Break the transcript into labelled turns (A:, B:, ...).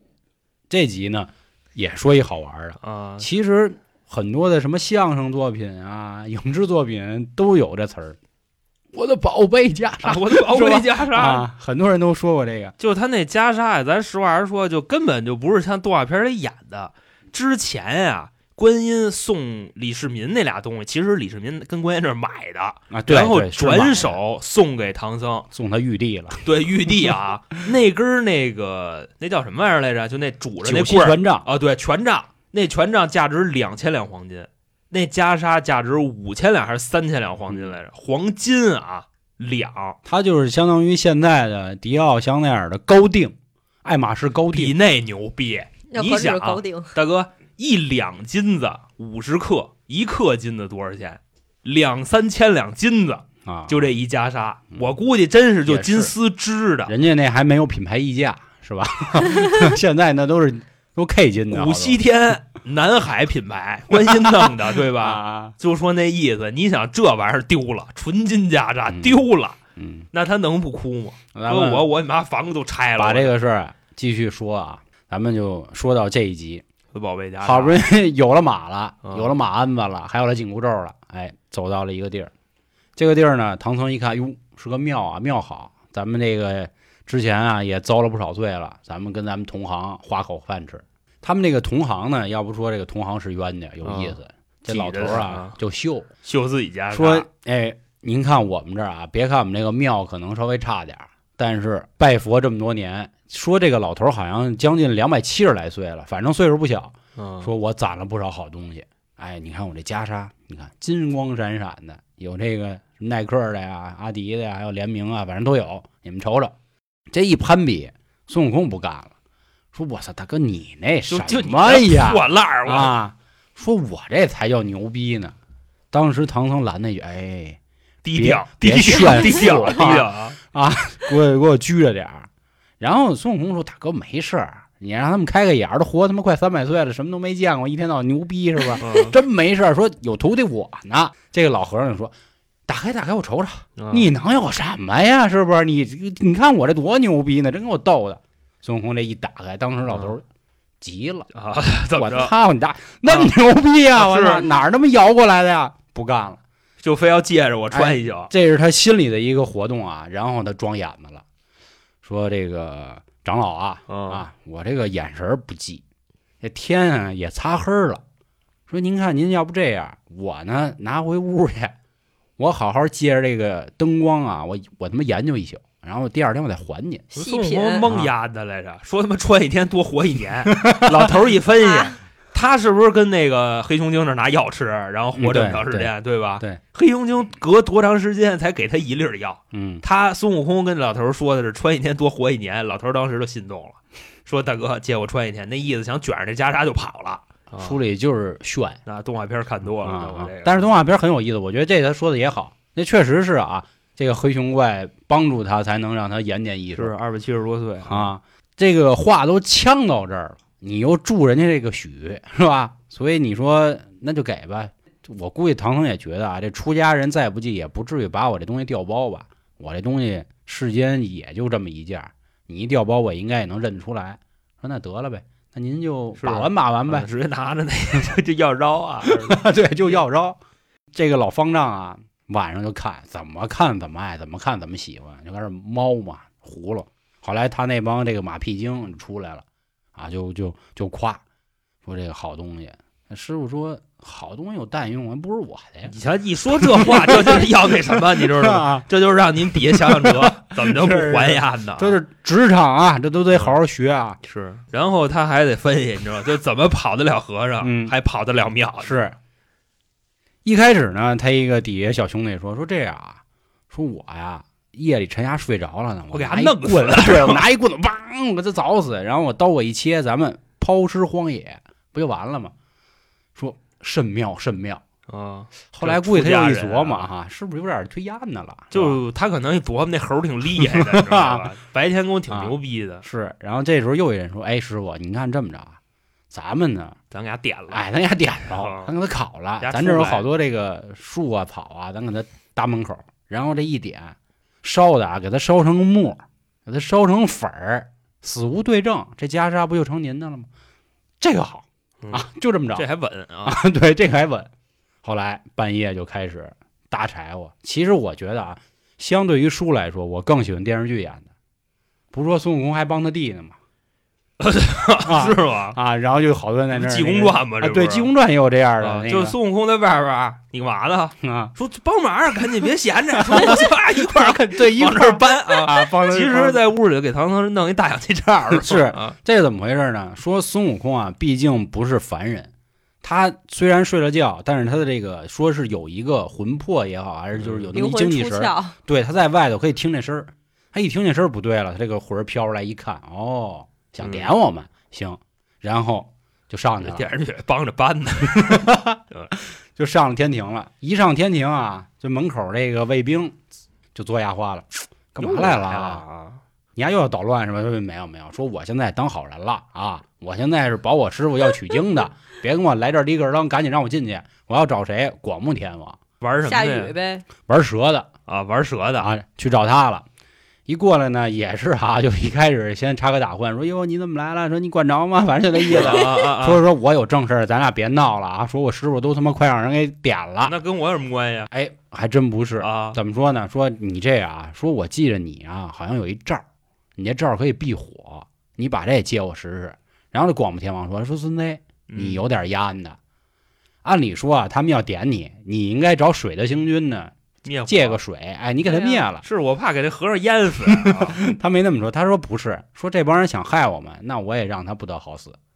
A: 这集呢，也说一好玩的。
B: 啊，
A: 其实很多的什么相声作品啊、影视作品都有这词儿，“我的宝贝袈裟
B: 我的宝贝袈”裟，
A: 啊，很多人都说过这个。
B: 就他那袈裟呀，咱实话实说，就根本就不是像动画片里演的。之前呀、观音送李世民那俩东西，其实李世民跟观音这儿买的，
A: 啊，对
B: 然后
A: 对是买
B: 转
A: 的
B: 手送给唐僧，
A: 送他玉帝了，
B: 对玉帝 啊，那根儿那个那叫什么玩意儿来着？就那拄着
A: 九
B: 那棍
A: 溪
B: 儿
A: 权杖，
B: 啊，对，权杖，那权杖价值两千两黄金，那袈裟价值五千两还是三千两黄金来着？黄金啊，两
A: 他就是相当于现在的迪奥、香奈儿的高定，爱马仕高定
B: 比。那牛逼！
C: 那
B: 你
C: 何止
B: 想
C: 是
B: 啊
C: 高定？
B: 大哥，一两金子五十克，一克金子多少钱？两三千两金子，
A: 啊，
B: 就这一袈裟
A: 嗯，
B: 我估计真是就
A: 也是
B: 金丝织的，
A: 人家那还没有品牌溢价是吧？ 现在那都是都 K 金的，
B: 古西天南海品牌，观音弄的，对吧？
A: 吧？
B: 就说那意思，你想这玩意儿丢了，纯金袈
A: 嗯
B: 裟丢了，
A: 嗯，
B: 那他能不哭吗？
A: 咱
B: 说
A: 们
B: 我我你妈房子都拆了，
A: 把这
B: 我
A: 个事儿继续说啊，咱们就说到这一集，
B: 我的宝贝袈裟，
A: 好不容易 有了马了，
B: 嗯
A: 有了马鞍子了，还有了紧箍咒了，哎，走到了一个地儿，这个地儿呢，唐僧一看，哟，是个庙啊，庙好，咱们这个之前啊也遭了不少罪了，咱们跟咱们同行划口饭吃。他们这个同行呢，要不说这个同行是冤家，有意思。这老头
B: 挤
A: 儿
B: 着
A: 啊
B: 他
A: 就秀，
B: 修自己袈裟，
A: 说，哎，您看我们这儿啊，别看我们这个庙可能稍微差点儿，但是拜佛这么多年，说这个老头儿好像将近两百七十来岁了，反正岁数不小。
B: 嗯
A: 说我攒了不少好东西，哎，你看我这袈裟，你看金光闪闪的，有这个什么耐克的呀、阿迪的呀，还有联名啊，反正都有。你们瞅瞅，这一攀比，孙悟空不干了，说我操，大哥你那什
B: 就就你
A: 么呀？
B: 破烂儿，我
A: 啊，说我这才叫牛逼呢。当时唐僧拦那句：“哎，
B: 低调，低
A: 别
B: 调，
A: 炫
B: 低
A: 富
B: 调，
A: 啊
B: 低调啊！
A: 给我给我拘着点儿。”然后孙悟空说：“大哥，没事儿，你让他们开开眼儿，都活他妈快三百岁了，什么都没见过，一天到晚牛逼是 吧？
B: 嗯
A: 真没事儿。说有徒弟我呢。”这个老和尚就说：“打开，打开，我瞅瞅，
B: 啊
A: 你能有什么呀？是不是？你你看我这多牛逼呢，真给我逗的。”孙悟空这一打开，当时老头儿急了。
B: 啊， 怎么
A: 我
B: 着
A: 操你大，那么牛逼啊！
B: 啊
A: 我
B: 是
A: 操，哪儿那么摇过来的呀？不干了，
B: 就非要借着我穿一宿？
A: 这是他心里的一个活动啊。然后他装眼子了，说这个长老啊
B: 嗯
A: 啊，我这个眼神儿不济，这天啊也擦黑儿了。说您看，您要不这样，我呢拿回屋去，我好好借着这个灯光啊，我我他妈研究一宿，然后第二天我再还你。
B: 孙悟
C: 细品啊
B: 空
A: 啊
B: 蒙丫的来着，说他妈穿一天多活一年。 老头儿一分析
C: 啊，
B: 他是不是跟那个黑熊精那儿拿药吃，然后活这么长时间，对吧？
A: 嗯对，
B: 黑熊精隔多长时间才给他一粒儿药？
A: 嗯，
B: 他孙悟空跟老头儿说的是穿一天多活一年，老头儿当时就心动了，说大哥借我穿一天，那意思想卷着这袈裟就跑了。啊
A: 书里嗯就是炫。
B: 那动画片儿看多了，
A: 啊
B: 我
A: 啊
B: 这个。
A: 但是动画片很有意思，我觉得这他说的也好，那确实是啊，这个黑熊怪帮助他才能让他延年益寿
B: 是二百七十多岁，
A: 啊。这个话都呛到这儿了，你又助人家这个许是吧？所以你说那就给吧。我估计唐僧也觉得啊，这出家人再不济也不至于把我这东西调包吧？我这东西世间也就这么一件儿，你一调包我应该也能认出来。说那得了呗，那您就是把玩把玩呗
B: 嗯，直接拿着那个 这要招啊，
A: 对，就要招。这个老方丈啊，晚上就看，怎么看怎么爱，怎么看怎么喜欢，就开始猫嘛葫芦。后来他那帮这个马屁精出来了，啊，就就就夸说这个好东西。师傅说好东西有蛋用，还不是我的呀 啊
B: 你，瞧一说这话，这就是要那什么，你知道
A: 是
B: 吗？
A: 吧？
B: 这就是让您底下想想 辙，怎么就不还牙呢？
A: 这是职场啊，这都得好好学啊。
B: 是，然后他还得分析，你知道吗，就怎么跑得了和
A: 嗯
B: 尚，还跑得了庙？
A: 是。一开始呢，他一个底下小兄弟说说这样啊，说我呀夜里沉下睡着了呢，
B: 我给
A: 拿
B: 他
A: 一
B: 弄死
A: 棍
B: 了
A: 子，对，我拿一棍子，梆，我给他凿死，然后我刀我一切，咱们抛尸荒野，不就完了吗？说甚妙甚妙。
B: 啊，
A: 后来估计他又一琢磨
B: 这出家人啊
A: 哈、是不是有点推烟的了？是吧
B: 就他可能一琢磨，那猴儿挺厉害的，你知 道吧？白天跟我挺
A: 啊
B: 牛逼的，
A: 是，然后这时候又有人说：“哎，师傅，你看这么着啊，咱们呢，
B: 咱给他点了，
A: 哎，咱给他点
B: 啊
A: 着，咱给他烤了
B: 给他，
A: 咱这
B: 出
A: 有
B: 来
A: 好多这个树啊、草啊，咱给它搭门口，然后这一点烧的啊，给它烧成沫，给它烧成粉儿，死无对证，这袈裟不就成您的了吗？这个好啊，就这么着
B: 嗯这，还稳啊，
A: 啊，对，这个还稳。后来半夜就开始搭柴火。其实我觉得啊，相对于书来说，我更喜欢电视剧演的。不是说孙悟空还帮他弟呢 吗？啊
B: 是吗？
A: 啊，然后就有好多人在那儿
B: 济
A: 那
B: 公
A: 个
B: 传嘛，
A: 啊，
B: 这不
A: 对，
B: 是
A: 《济公传》也有这样的，
B: 啊
A: 那个、
B: 就是孙悟空在外边啊，你干嘛呢？
A: 啊，
B: 说帮忙，赶紧别闲 着， 说啪一块儿
A: 对，一
B: 往
A: 块
B: 这
A: 儿
B: 儿搬啊。
A: 啊，帮他
B: 其实，在屋里给唐僧弄一大氧气罩儿，
A: 是
B: 啊
A: 这怎么回事呢？说孙悟空啊，毕竟不是凡人，他虽然睡了觉，但是他的这个说是有一个魂魄也好，还是就是有那么
C: 灵
A: 一
C: 魂
A: 精气
C: 出
A: 神儿，
C: 窍，
A: 对，他在外头可以听这声儿，他一听这声儿不对了，他这个魂儿飘出来一看，哦，想点我们，行，然后就上去
B: 这
A: 了，
B: 电视剧帮着搬的，
A: 就上了天庭了。一上天庭啊，这门口这个卫兵就做牙花了，干嘛来了啊？
B: 啊？
A: 你丫又要捣乱是吧？ 说没有没有，说我现在当好人了啊，我现在是保我师傅要取经的， 别跟我来这儿立个当，赶紧让我进去，我要找谁？广目天王
B: 玩什
C: 下
B: 么
C: 雨
B: 呀？
C: 呗，
A: 玩蛇的，
B: 啊，玩蛇的，
A: 啊，去找他了。一过来呢，也是 哈、就一开始先插科打诨，说哟你怎么来了？说你管着吗？反 正就这意思。
B: 啊 啊啊！
A: 说说我有正事儿，咱俩别闹了啊！说我师傅都他妈快让人给点了。
B: 那跟我有什么关系啊
A: 哎，还真不是。
B: 啊？
A: 怎么说呢？说你这啊，说我记着你啊，好像有一罩儿，你这罩儿可以避火，你把这借我试试。然后这广目天王说说孙子，
B: 嗯
A: 你有点烟的。按理说啊，他们要点你，你应该找水的星君呢，
B: 灭火
A: 借个水，哎，你给他
C: 对啊
A: 灭了。
B: 是我怕给这和尚淹死啊
A: 他没那么说，他说不是，说这帮人想害我们，那我也让他不得好死。